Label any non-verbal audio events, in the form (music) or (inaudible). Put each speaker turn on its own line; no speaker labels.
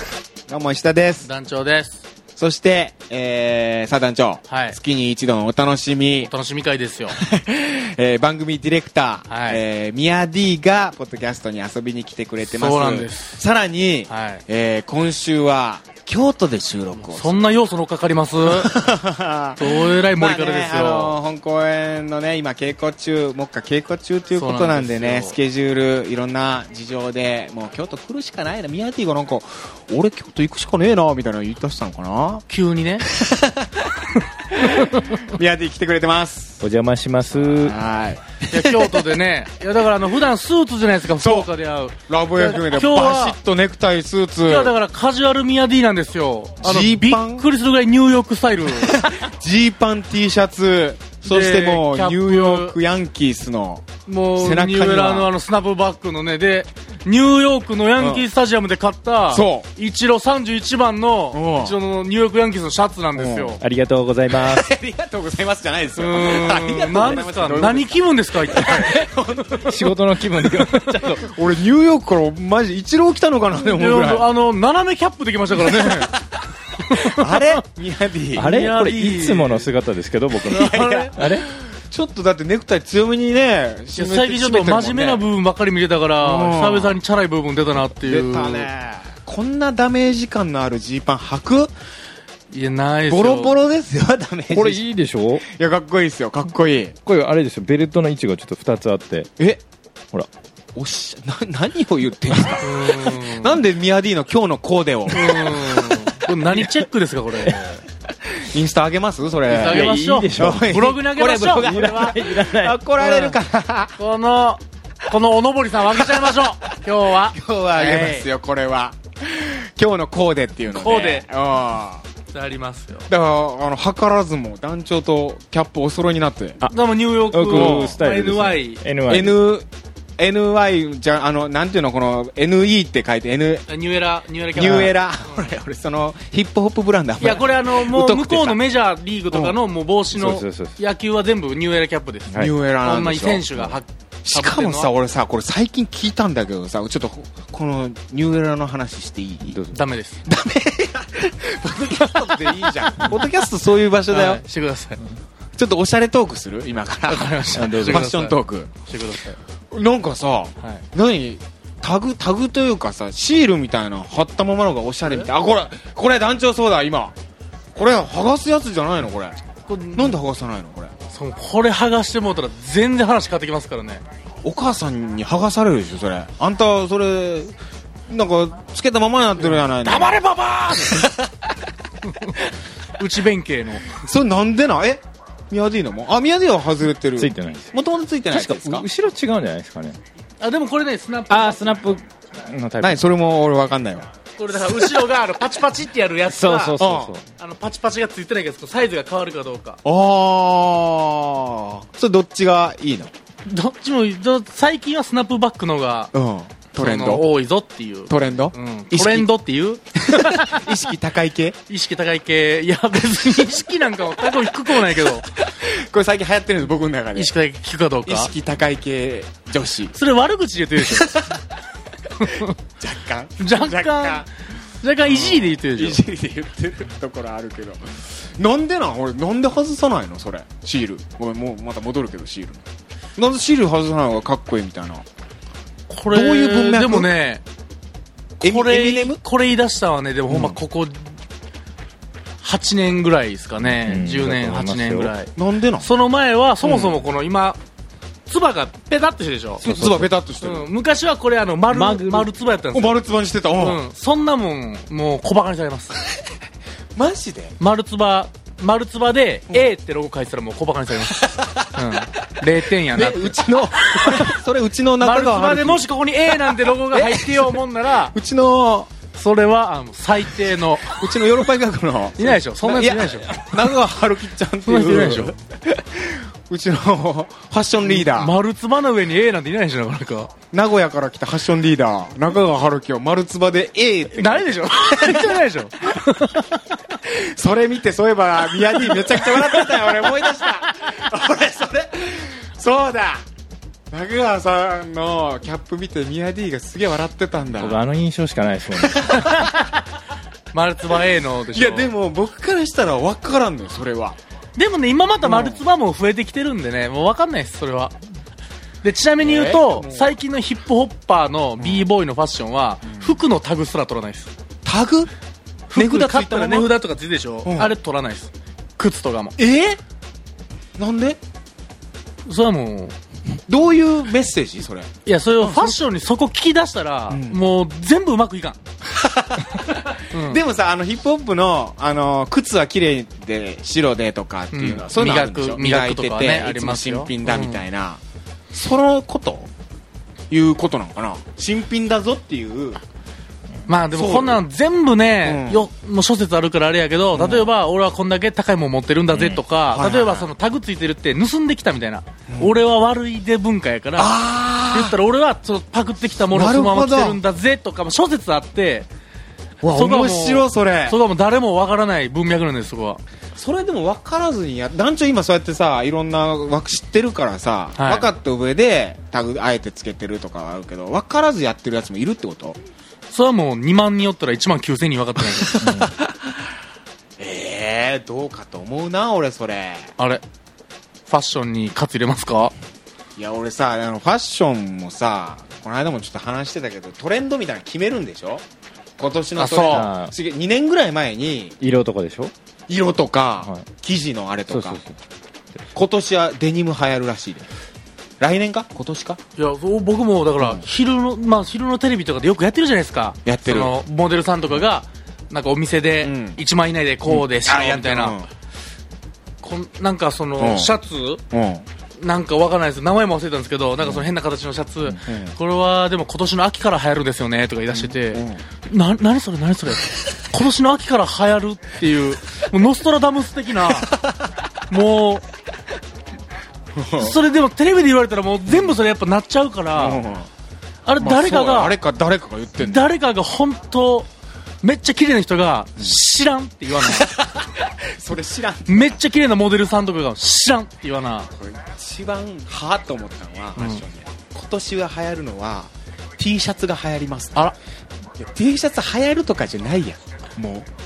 どうも石田です
団長です。
そして、えー、さあ団長、
はい
月に一度のお楽しみ
お、楽しみ会ですよ。
(laughs) えー、番組ディレクター、
はい
えー、ミヤ D がポッドキャストに遊びに来てくれてます
そうなんです
さらに、
はい
えー、今週は京都で収録を
(laughs) そんな要素乗っかかり (laughs) ますどえらい盛り方です
まあね
よ。
あのー本公演のね今稽古中目下稽古中ということなんでね
そうなんですよ
スケジュールいろんな事情でもう京都来るしかないな宮ティがなんか俺京都行くしかねえなみたいなの言い出したのかな
急にね。
宮ティ来てくれてます
お邪魔します。
はい
いや、京都でね。 (laughs) いや、だからあの、普段スーツじゃないですか、福
そう
岡で会う。
ラブ f メでバ
今日は
シッとネクタイスーツ
いや、だからカジュアルミヤ D なんですよ。あの、
ジ
び
ーパン
っくりするぐらいニューヨークスタイル。
ジーパン T シャツそしてもうニ
で
ュ
キャップ
ーヨークヤンキースの
(laughs) もう、
背中
ニ
には
ューエラーのあの、スナップバックのね、で、ニューヨークのヤンキースタジアムで買った、
そ
イチロー31番
うん
の、イチローのニューヨークヤンキースのシャツなんですよ。
ありがとうございます。
ありがとうございますじゃないです
う (laughs) ーん、何ですか何気分ですか一体。
(laughs) 仕事の気分で。
俺ニューヨークからマジ一郎来たのかなって思うぐらい
であの、斜めキャップできまし
(laughs)
たからね。
あれミヤディ
(laughs) あれ
いや
これいつもの姿ですけど、僕の。
あれ
あれ
ちょっとだってネクタイ強めにね締めて
最近ちょっと真面目な部分ばっかり見てたから、
うん
久々にチャラい部分出たなっていう。
出たねこんなダメージ感のあるジーパン履く
いや、ないですよ。
ボロボロですよダメージ
(laughs) これいいでしょ
いやかっこいいですよかっこいい
これあれですよ、ベルトの位置がちょっと2つあって。
え
ほら。
おっしゃな何を言ってんすかなんでミヤディの今日のコーデを
うん。これ何チェックですか、これ。
(laughs) インスタ上げますそれ
あげましょう。
いいでしょ
ブログにあげまし
(laughs)
ょう。
これブログ
これは
怒られるかな
この、このおのぼりさんをあげちゃいましょう。今日は。
今日はあげますよこれは今日のコーデっていうので
コーデ
うん
ありますよ。
だから、あの、図らずも団長とキャップお揃いになって。
あ
でもニューヨーク
僕
の
スタイルですね。
NY。
NY。
N、NY じゃ、あの、なんていうの、この、NE って書いて、N、
ニューエラ、ニューエラキャ
ニューエラ。 (laughs) 俺、俺、その、ヒップホップブランドあん
い
まり
や、これあの、も
疎く
う向
てさ
こうのメジャーリーグとかのもう帽子の
そうそうそうそ
野球は全部ニューエラキャップです。
はい
ニューエラ
こ
なんん
な
で
に
しょ
選手がは
しかもさ、
被ってんのは
俺さ、これ最近聞いたんだけどさ、ちょっと、この、ニューエラの話してい
(laughs)
い
どうぞ。
ダメです。
ポッドキャストっていいじゃん。 (laughs) ポッドキャストそういう場所だよ
はい。してください。
ちょっとおしゃれトークする今から。ファッ
(laughs) あどうぞ
ショントーク。
してください。
なんかさ、
はい。
何タグタグというかさシールみたいなの貼ったままのがおしゃれみたいあこれこれ団長そうだ今これ剥がすやつじゃないのこれ
これ
なんで剥がさないのこれ
そうこれ剥がしてもうたら全然話変わってきますからね。
お母さんに剥がされるでしょそれあんたそれなんかつけたままになってるじゃないの
黙れば (laughs) ばーうち弁慶の。
それなんでなえミヤディのもあミヤディは外れてる
ついてないです。
もともとついてないやつですか
後ろ違うんじゃないですかね。
あ、でもこれね、スナップ。
あー、スナップのタイ
何それも俺わかんないわ
これだから後ろがあのパチパチってやるや
プ。
つ
そう
は、
そうそうそう。
あのパチパチがついてないけど、サイズが変わるかどうか。
ああそれどっちがいいの
どっちも、ど最近はスナップバックのが、
うんトレン
その
ド
多いぞっていう。
トレンド、
うん、
意識
トレンドっていう
(laughs) 意識高い系
意識高い系。いや、別に意識なんかは高い低くもないけど、
これ最近流行ってるんです僕の中で
意識高い聞くかどうか
意。識高い系女子
それ悪口で言ってるでし
若干
(laughs) ょ若干、若干いじりで言ってるで
い
し
じりで言ってるところあるけどなんでなん俺なんで外さないのそれシールごめんもうまた戻るけどシールなんでシール外さない方がかっこいいみたいな
ょ。これ、
どういう文脈
でもね、
エ
こ
エミ
れ
ネム、
これ言い出したのはね、でもほんまここ、8年ぐらいですか
うん
ね。10年、
だと思
8
いますよ
年ぐらい。
なんでなん
その前は、そもそもこの今、つばがペタッとしてるでしょ。
つばペタっとしてる、
うん昔はこれあの丸、
マグ
丸つばやったん
お
ですよ。
丸つばにしてた、うん
うん、そんなもん、もう小馬鹿にされます。
マジで
丸つば、丸つばで A ってロゴ書いてたらもう小馬鹿にされます。うん。0点やな
え
って。
うちの (laughs) それうちの中
丸つ
川
ば
春
で
樹
もしここに A なんてロゴが入ってようもんなら、
うちの
(laughs) それはあの最低の。
うちのヨーロッパ医学の
いないでしょそんなやついないでしょ
や中川春樹ちゃんって
そんな人いないいうでしょ
(laughs) うちのファッションリーダー
丸つばの上に A なんていないでしょなかなか。
名古屋から来たファッションリーダー中川春樹を丸つばで A って
ないでしょいないでしょ
それ見てそういえば宮 (laughs) 城めちゃくちゃ笑ってたよ俺思い出した俺それそうだ中川さんのキャップ見てミヤ D がすげえ笑ってたんだ
僕あの印象しかないですもんね
丸ツバ A ので
い
しょ
やでも僕からしたら分からんのよそれは
でもね今また丸ツバも増えてきてるんでねもう分かんないですそれはでちなみに言うと最近のヒップホッパーの b ボーイのファッションは服のタグすら取らないです
タグ
服
値札つ
買
い
ってた
る
ら
ね
値札とかついてるでしょ
うん
あれ取らないです靴とかも
えなんで
それはもう
どういうメッセージそれ
いやそれをファッションにそこ聞き出したらもう全部うまくいかん
でもさあのヒップホップの、あの靴は綺麗で白でとかっていうのは、
うん
そういうのあるんでしょ
磨く
磨いて
磨くとか
て、
ねあ
い
り
つも
ますよ
新品だみたいな、そのこということなのかな新品だぞっていう
まあでも
そう
こんなの全部ね、
うん
よもう諸説あるからあれやけど、例えば俺はこんだけ高いもん持ってるんだぜとか、
うんはいはいはい
例えばそのタグついてるって盗んできたみたいな、俺は悪いで文化やから言ったら俺はそのパクってきたものを
な
そ
る
の
ほ
ま
ど
ま着てるんだぜとか、まあ、諸説あって
わ
そこはもう
面白いそれ
そこはもう誰もわからない文脈なんですそこは
それでも分からずにや団長今そうやってさいろんなわ知ってるからさ、
はい
分かった上でタグあえてつけてるとかはあるけど分からずやってるやつもいるってこと
それはもう2万人おったら1万9000人分かってないから (laughs)
ええどうかと思うな俺それ
あれファッションに活入れますか
いや俺さあのファッションもさこの間もちょっと話してたけどトレンドみたいなの決めるんでしょ今年の
あ
トレンド
そう
すげえ2年ぐらい前に
色とかでしょ
色とか、
はい
生地のあれ
(laughs) そ
と
う
か
そうそう
今年はデニム流行るらしいで来年か今年か
いやそう僕もだから昼の、まあ、昼のテレビとかでよくやってるじゃないですか
やってる
そのモデルさんとかがなんかお店で
うん
1万以内でこうでしょみたいな、
うん
こんなんかその、
うん
シャツ
うん
なんかわからないです名前も忘れたんですけどなんかその変な形のシャツ、これはでも今年の秋から流行るんですよねとか言い出してて、な何それ何それ今年の秋から流行るっていうもうノストラダムス的 (laughs) なもうそれでもテレビで言われたらもう全部それやっぱなっちゃうから、あれ誰かが、
誰か誰かが言ってんだ
誰かが本当めっちゃ綺麗な人が知らんって言わな (laughs)
それ知らん
いめっちゃ綺麗なモデルさんとかが知らんって言わな
一番はあと思ったのは、ファッションで今年が流行るのは T シャツが流行ります
あら
いや T シャツ流行るとかじゃないやんも